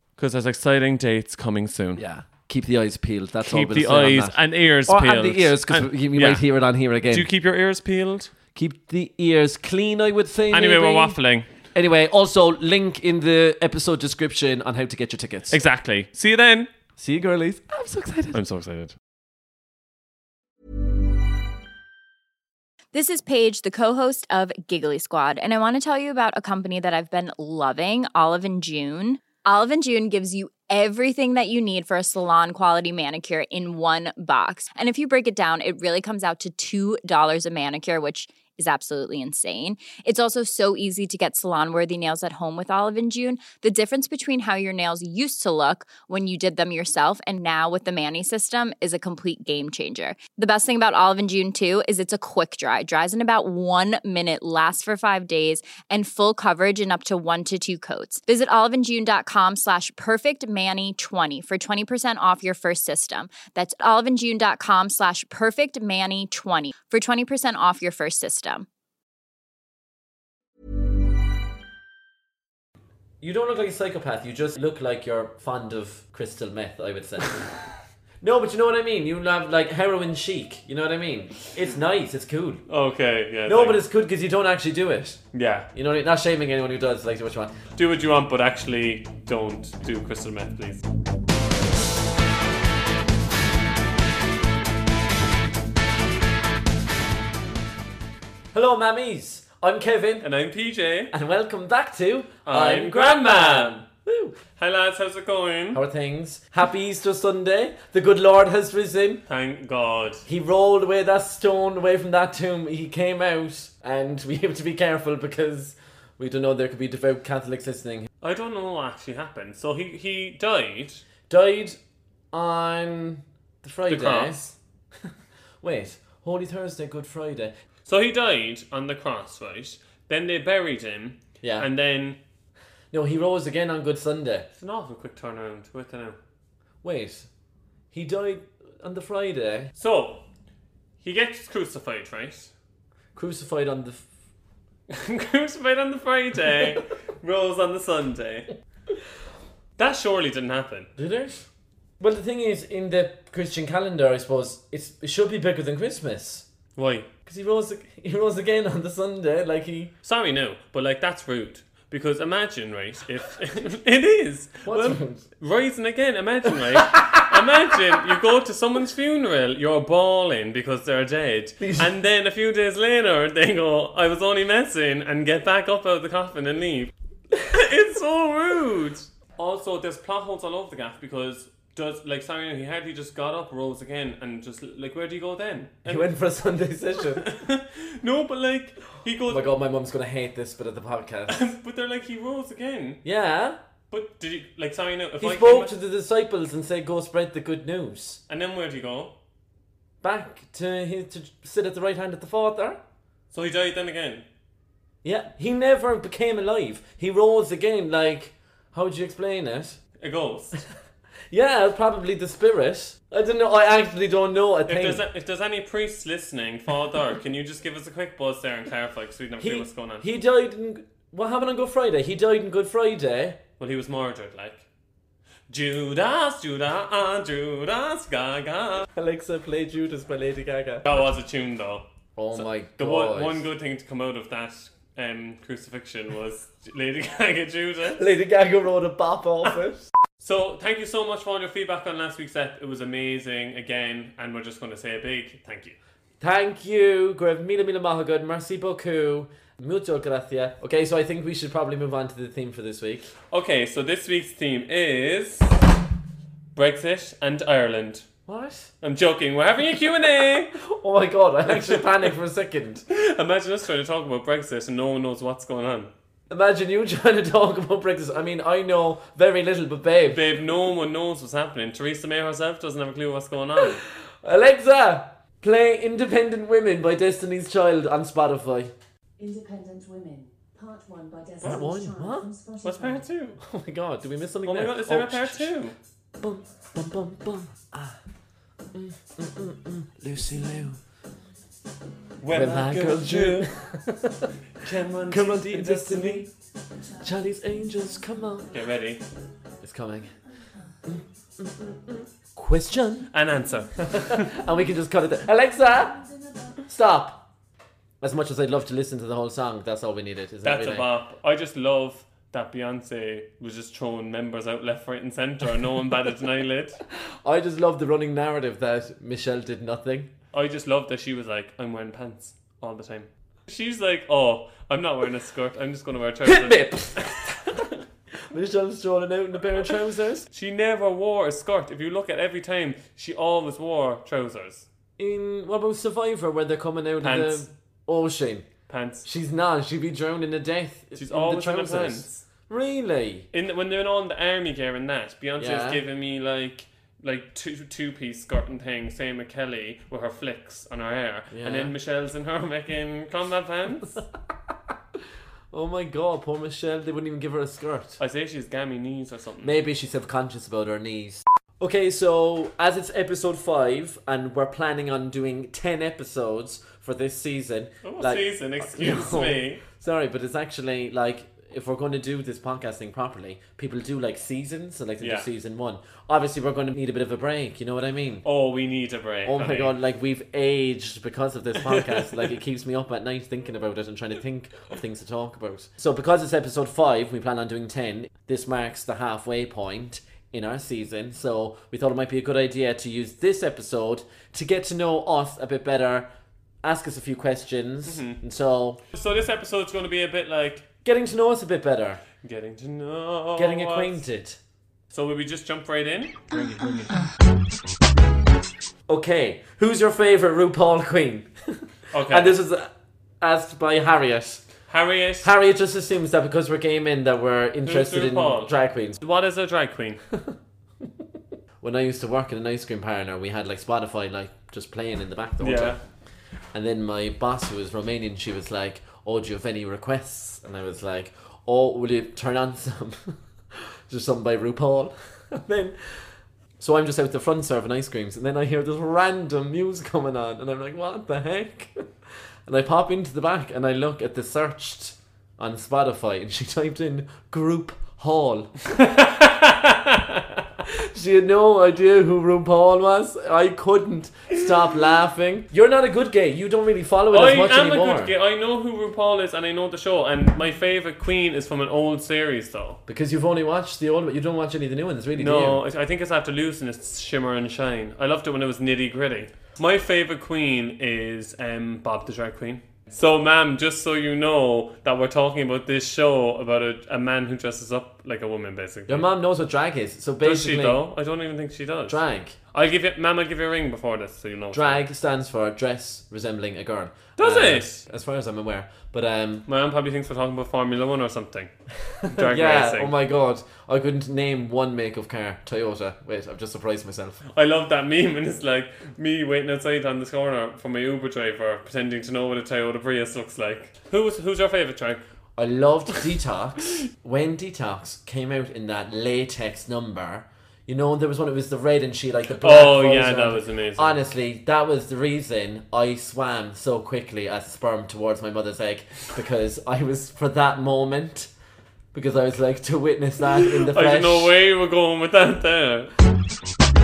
because there's exciting dates coming soon. yeah, keep the eyes peeled. That's all Keep we'll the say on eyes that. and ears or peeled. and the ears because And- you, you yeah. might hear it on here again. Do you keep your ears peeled? keep the ears clean, I would say. Anyway, maybe. we're waffling. Anyway, also link in the episode description on how to get your tickets. Exactly. See you then. See you, girlies. I'm so excited. I'm so excited. This is Paige, the co-host of Giggly Squad, and I want to tell you about a company that I've been loving, Olive and June. Olive and June gives you everything that you need for a salon quality manicure in one box. And if you break it down, it really comes out to $2 a manicure, which is absolutely insane. It's also so easy to get salon worthy nails at home with Olive and June. The difference between how your nails used to look when you did them yourself and now with the Manny system is a complete game changer. The best thing about Olive and June, too, is it's a quick dry. It dries in about one minute, lasts for five days, and full coverage in up to one to two coats. Visit oliveandjune.com slash perfectmanny20 for 20% off your first system. That's oliveandjune.com slash perfectmanny20 for 20% off your first system. You don't look like a psychopath. You just look like you're fond of crystal meth. I would say. no, but you know what I mean. You have like heroin chic. You know what I mean. It's nice. It's cool. Okay. Yeah. No, but it's good because you don't actually do it. yeah. You know, what I mean? not shaming anyone who does like do what you want. Do what you want, but actually don't do crystal meth, please. Hello, mammies. I'm Kevin, And I'm PJ. and welcome back to Grandman. I'm Grandman. Woo. Hi lads, how's it going? How are things? Happy Easter Sunday. The good Lord has risen. Thank God. He rolled away that stone away from that tomb. He came out, and we have to be careful because we don't know there could be devout Catholics listening. I don't know what actually happened. So he he died. Died on the Friday. cross. Wait, Holy Thursday, Good Friday. So he died on the cross, right? Then they buried him. Yeah. And then No, he rose again on Good Sunday. it's an awful quick turnaround. What the now? Wait, he died on the Friday, So he gets crucified, right? crucified on the. F- crucified on the Friday, rose on the Sunday. That surely didn't happen. Did it? Well, the thing is, in the Christian calendar, I suppose it's, it should be bigger than Christmas. Why? Because he rose, he rose again on the Sunday, like he. Sorry, no, but like that's rude. Because imagine, right? If it is, What's rude? rising again. Imagine, right? imagine you go to someone's funeral, you're bawling because they're dead, and then a few days later they go, "I was only messing," and get back up out of the coffin and leave. it's so rude. Also, there's plot holes all over the gaff because. Does like sorry, he hardly just got up, rose again, and just like where do you go then? He went for a Sunday session. no, but like he goes, Oh my god, my mum's gonna hate this bit of the podcast. but they're like he rose again. Yeah, But did you like sorry no if he I spoke to came, the disciples and said, "Go spread the good news." and then where'd you go? Back to him to sit at the right hand of the Father. So he died then again. Yeah, he never became alive. He rose again. Like, how would you explain it? A ghost. if Yeah, probably the spirit. I don't know. I actually don't know. I think there's a, if there's any priests listening, Father, can you just give us a quick buzz there and clarify because we don't he see what's going on. he died. In, what happened on Good Friday? He died on Good Friday. well, he was murdered like. Judas, Judas, Judas, Gaga. Alexa, play Judas by Lady Gaga. That was a tune though. Oh my god. The one, one good thing to come out of that um, crucifixion was Lady Gaga Judas. Lady Gaga wrote a bop off it. So thank you so much for all your feedback on last week's ep. It was amazing again, and we're just going to say a big thank you. Thank you, Grev Mila Mila Mahagood, merci beaucoup. Mucho gracias. Okay, so I think we should probably move on to the theme for this week. Okay, so this week's theme is Brexit and Ireland. What? I'm joking. We're having a Q&A. Oh my god, I actually panicked for a second. Imagine us trying to talk about Brexit and no one knows what's going on. Imagine you trying to talk about Brexit. I mean, I know very little, but babe. Babe, no one knows what's happening. Theresa May herself doesn't have a clue what's going on. Alexa, play Independent Women by Destiny's Child on Spotify. Independent Women, Part 1 by Destiny's Part one? Child What? from Spotify. What's part two? Oh my god, did we miss something Oh my there? god, is there a sh- part sh- two? Bum, bum, bum, bum. Ah. Mm, mm, mm, mm. Lucy Liu. When, I got you. Come on, Come on, dear destiny. Charlie's Angels, come on. Get ready. It's coming. Mm, mm, mm, mm. Question. And answer. And we can just cut it there. Alexa, stop. As much as I'd love to listen to the whole song, that's all we needed. Isn't That's it, a bop. I just love that Beyonce was just throwing members out left, right, and centre, and no one batted an eyelid. I just love the running narrative that Michelle did nothing. I just love that she was like, I'm wearing pants all the time. She's like, oh, I'm not wearing a skirt. I'm just going to wear trousers. Hit me! Michelle's strolling out in a pair of trousers. She never wore a skirt. If you look at every time, she always wore trousers, In what about Survivor, where they're coming out Pants. of the ocean? pants. She's not. She'd be drowned in the death. She's in always the in a trousers. pants. Really? In the, when they're on the army gear and that, Beyonce's Yeah. giving me like like two two piece skirt and thing. Same with Kelly with her flicks on her hair, and Yeah. then Michelle's in her making combat pants. Oh my god, poor Michelle. They wouldn't even give her a skirt. I say she's gammy knees or something. Maybe she's self-conscious about her knees. Okay, so as it's episode five, and we're planning on doing ten episodes for this season. Oh, like- season, excuse No. me. Sorry, but it's actually like if we're going to do this podcasting properly, people do like seasons, so like they Yeah. do season one. Obviously, we're going to need a bit of a break. You know what I mean? Oh, we need a break. Oh my honey. god, like we've aged because of this podcast. like it keeps me up at night thinking about it and trying to think of things to talk about. So because it's episode five, we plan on doing ten. This marks the halfway point in our season. So we thought it might be a good idea to use this episode to get to know us a bit better, ask us a few questions. Mm-hmm. And so So this episode's going to be a bit like getting to know us a bit better. getting to know, Getting us. acquainted. So will we just jump right in? Okay, who's your favourite RuPaul Queen? Okay. and this is uh, asked by Harriet. Harriet. Harriet just assumes that because we're gay men that we're interested in RuPaul? drag queens. what is a drag queen? When I used to work in an ice cream parlor, we had like Spotify like just playing in the back the whole time. And then my boss, who was Romanian, she was like, "Oh, do you have any requests?" And I was like, "Oh, will you turn on some, just some by RuPaul?" and then, so I'm just out the front serving ice creams, and then I hear this random news coming on, and I'm like, "What the heck?" and I pop into the back and I look at the searched on Spotify, and she typed in "group hall." She had no idea who RuPaul was. I couldn't stop laughing. You're not a good gay. You don't really follow it I as much am anymore. a good gay. I know who RuPaul is and I know the show. And my favorite queen is from an old series, though. Because you've only watched the old one. You don't watch any of the new ones, really, No, do I I think it's after Loose and it's Shimmer and Shine. I loved it when it was nitty gritty. My favorite queen is um, Bob the Drag Queen. So, ma'am, just so you know that we're talking about this show about a, a man who dresses up like a woman, basically. you? Your mom knows what drag is. So Does she basically, though? I don't even think she does. drag. I'll give you, ma'am. I'll give you a ring before this, so you know. Drag stands for dress resembling a girl. Does Um, it? As far as I'm aware. But, um, My mum probably thinks we're talking about Formula One or something. Drag yeah, racing. oh my god. I couldn't name one make of car. Toyota. Wait, I've just surprised myself. I love that meme, and it's like me waiting outside on this corner for my Uber driver, pretending to know what a Toyota Prius looks like. Who's who's your favorite track? I loved Detox. when Detox came out in that latex number, you know, there was one, it was the red and she, like the black. Oh fuzz yeah, that around- was amazing. Honestly, that was the reason I swam so quickly as sperm towards my mother's egg because I was for that moment because I was like to witness that in the I flesh. don't know where you were going with that there.